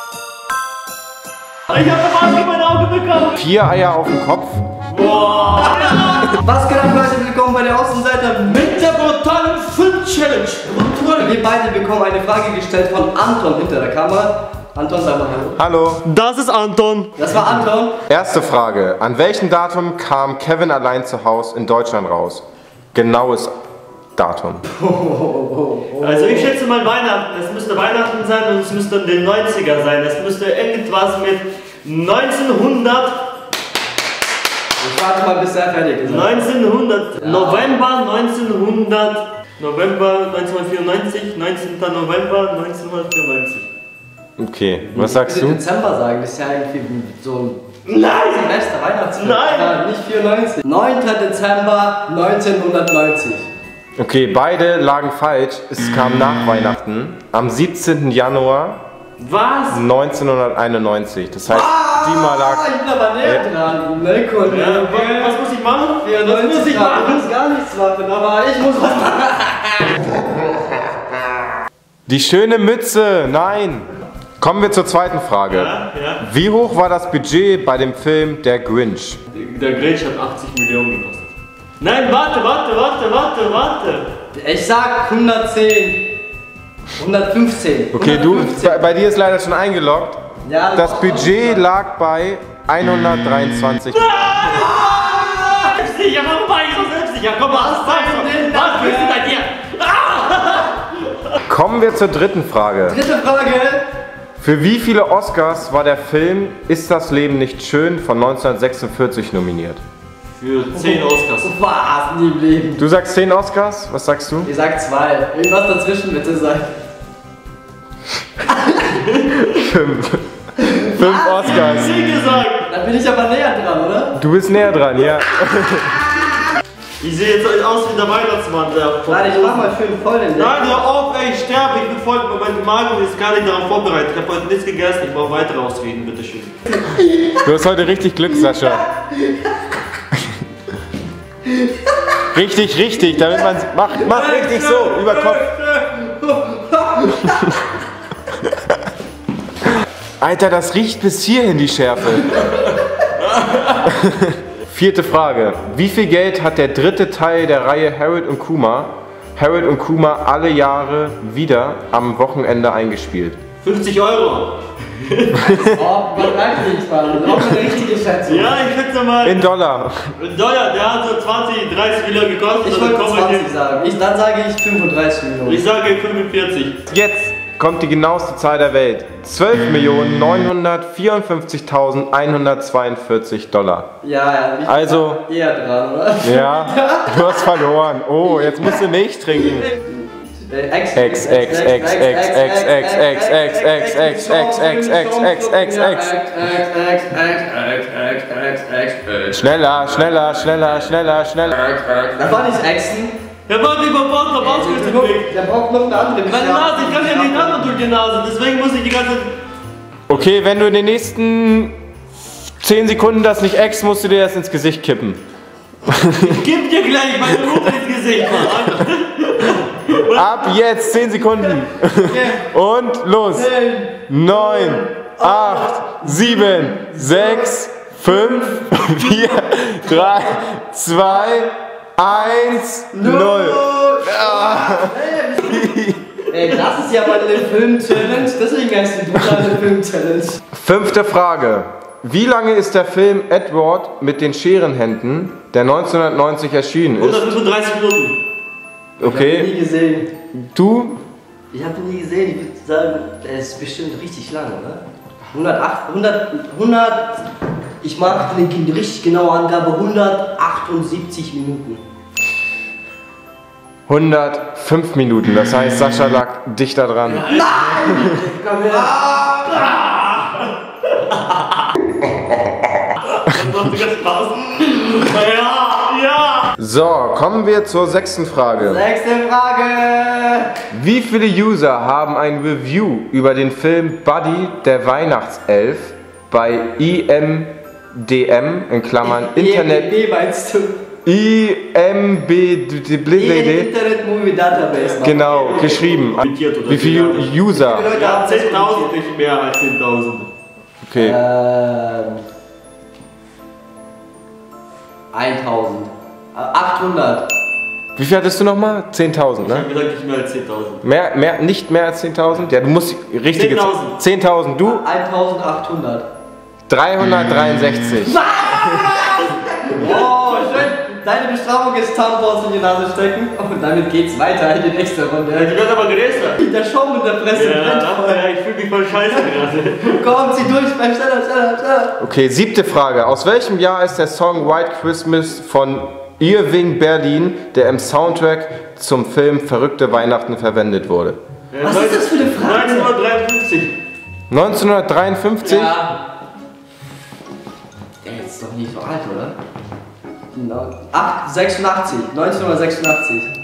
Ich hab doch was in mein Auge bekommen! Vier Eier auf dem Kopf. Was geht ab, Leute? Willkommen bei der Außenseiter mit der brutalen Film-Challenge. Wir beide bekommen eine Frage gestellt von Anton hinter der Kamera. Anton, sag mal Hallo. Hallo. Das ist Anton! Das war Anton. Erste Frage. An welchem Datum kam Kevin allein zu Haus in Deutschland raus? Genaues Datum. Also ich schätze mal Weihnachten. Es müsste Weihnachten sein und es müsste in den 90er sein. Es müsste irgendwas mit 1900, Ich warte mal, bis er fertig ist. 1900, November 1900, November 1994, 19. November 1994. Okay, was Ich sagst würde du? Dezember sagen, das ist ja irgendwie so ein Nein! Silvester, Weihnachtsfest. Nein! Ja, nicht 94. 9. Dezember 1990. Okay, beide lagen falsch. Es kam nach Weihnachten. Am 17. Januar Was? 1991. Das heißt, Dima lag. Ah, ich bin aber näher dran. Ne, Kollege. Ja, was, was muss ich machen? Was muss ich Du machen? musst gar nichts machen, aber ich muss was machen. Die schöne Mütze, nein! Kommen wir zur zweiten Frage. Ja, ja. Wie hoch war das Budget bei dem Film Der Grinch? Der Grinch hat 80 Millionen gekostet. Nein, warte, warte, warte, warte, warte. Ich sag 110. 115. Okay, du, 115. bei, bei dir ist leider schon eingeloggt. Ja, Das Budget lag bei 123. Selbstsicher, warum war ich so selbstsicher? Komm mal, was denn Was dafür? bist du bei dir? Kommen wir zur dritten Frage. Dritte Frage. Für wie viele Oscars war der Film Ist das Leben nicht schön von 1946 nominiert? Für 10 Oscars. Was? Nie im Leben. Du sagst 10 Oscars? Was sagst du? Ich sag zwei. Irgendwas dazwischen bitte sein. Fünf. Fünf Oscars. Wie gesagt. Da bin ich aber näher dran, oder? Du bist näher dran, ja. Ich sehe jetzt aus wie der Weihnachtsmann. Der Warte, ich mach mal schön voll den Nein, hör auf, ey, ich sterbe. Ich bin voll, mein Magen ist gar nicht darauf vorbereitet. Ich habe heute nichts gegessen. Ich brauche weiter ausreden, bitteschön. Du hast heute richtig Glück, Sascha. Richtig, richtig, damit man mach, mach richtig so, über Kopf. Alter, das riecht bis hierhin die Schärfe. Vierte Frage. Wie viel Geld hat der dritte Teil der Reihe Harold und Kuma, Harold und Kuma alle Jahre wieder am Wochenende eingespielt? 50 Euro. Oh, was reicht nicht, Mann? Auch eine richtige Schätzung. Ja, ich schätze mal. In Dollar. Ein Dollar, der hat so 20, 30 Millionen gekostet. Ich wollte kommen wir 20 hier- sagen. Ich, dann sage ich 35 Millionen. Ich sage 45. Jetzt kommt die genaueste Zahl der Welt. 12.954.142 Dollar. ja, ja. Ich Also- eher dran, oder? Ja, du hast verloren. Oh, jetzt musst du Milch trinken. Äh, X, X, X, X, X, X, X, X, X, X, X, X, X, X, X, X, X. Schneller, schneller, schneller, schneller, schneller. Da war nicht Exen. Ja, warte, über Bord, der Bord ist Der im Weg. der braucht noch eine andere Meine Nase, ich kann ja nicht atmen durch die Nase, deswegen muss ich die ganze Okay, wenn du in den nächsten 10 Sekunden das nicht ex, musst du dir das ins Gesicht kippen. Gib dir gleich meine Mutter ins Gesicht, Mann. Ab jetzt 10 Sekunden. Und los. 9, 8, 7, 6, 5, 4, 3, 2, 1, 0. Ey, das ist ja mal eine Film-Challenge. Deswegen heißt die Duda eine Film-Challenge. Fünfte Frage. Wie lange ist der Film Edward mit den Scherenhänden, der 1990 erschienen ist? 135 Minuten. Ich hab ihn Okay, nie gesehen. du? Ich habe ihn nie gesehen. Ich würde sagen, er ist bestimmt richtig lang, oder? 108, 100, 100. Ich mag eine richtig genaue Angabe. 178 Minuten. 105 Minuten. Das heißt, Sascha lag dichter dran. Ja. So, kommen wir zur sechsten Frage. Sechste Frage. Wie viele User haben ein Review über den Film Buddy, der Weihnachtself bei IMDM, in Klammern Internet, EMB meinst du? IMB, Internet Movie Database. genau, geschrieben. Wie viele. User? Leute Ja, haben das 10.000, nicht mehr als 10.000. Okay, Ähm. 1000. Äh, 800. wie viel hattest du nochmal? 10.000, Ich habe ne? gesagt, nicht mehr als 10.000. Mehr, mehr, nicht mehr als 10.000? Ja, du musst richtige 10.000. 10.000, du? 1800. 363. Oh, schön. Deine Bestrafung ist Tampons in die Nase stecken. Und damit geht's weiter in die nächste Ja, Runde. die wird aber größer. Der Schaum in der Fresse Ja, brennt ja, voll. ich fühle mich voll scheiße gerade. Komm, zieh durch, bleib schneller, schneller, schneller. Okay, siebte Frage. Aus welchem Jahr ist der Song White Christmas von Irving Berlin, der im Soundtrack zum Film Verrückte Weihnachten verwendet wurde? Was ist das für eine Frage? 1953. 1953? Ja. Ist doch nicht so alt, oder? Ach, 86. 1986.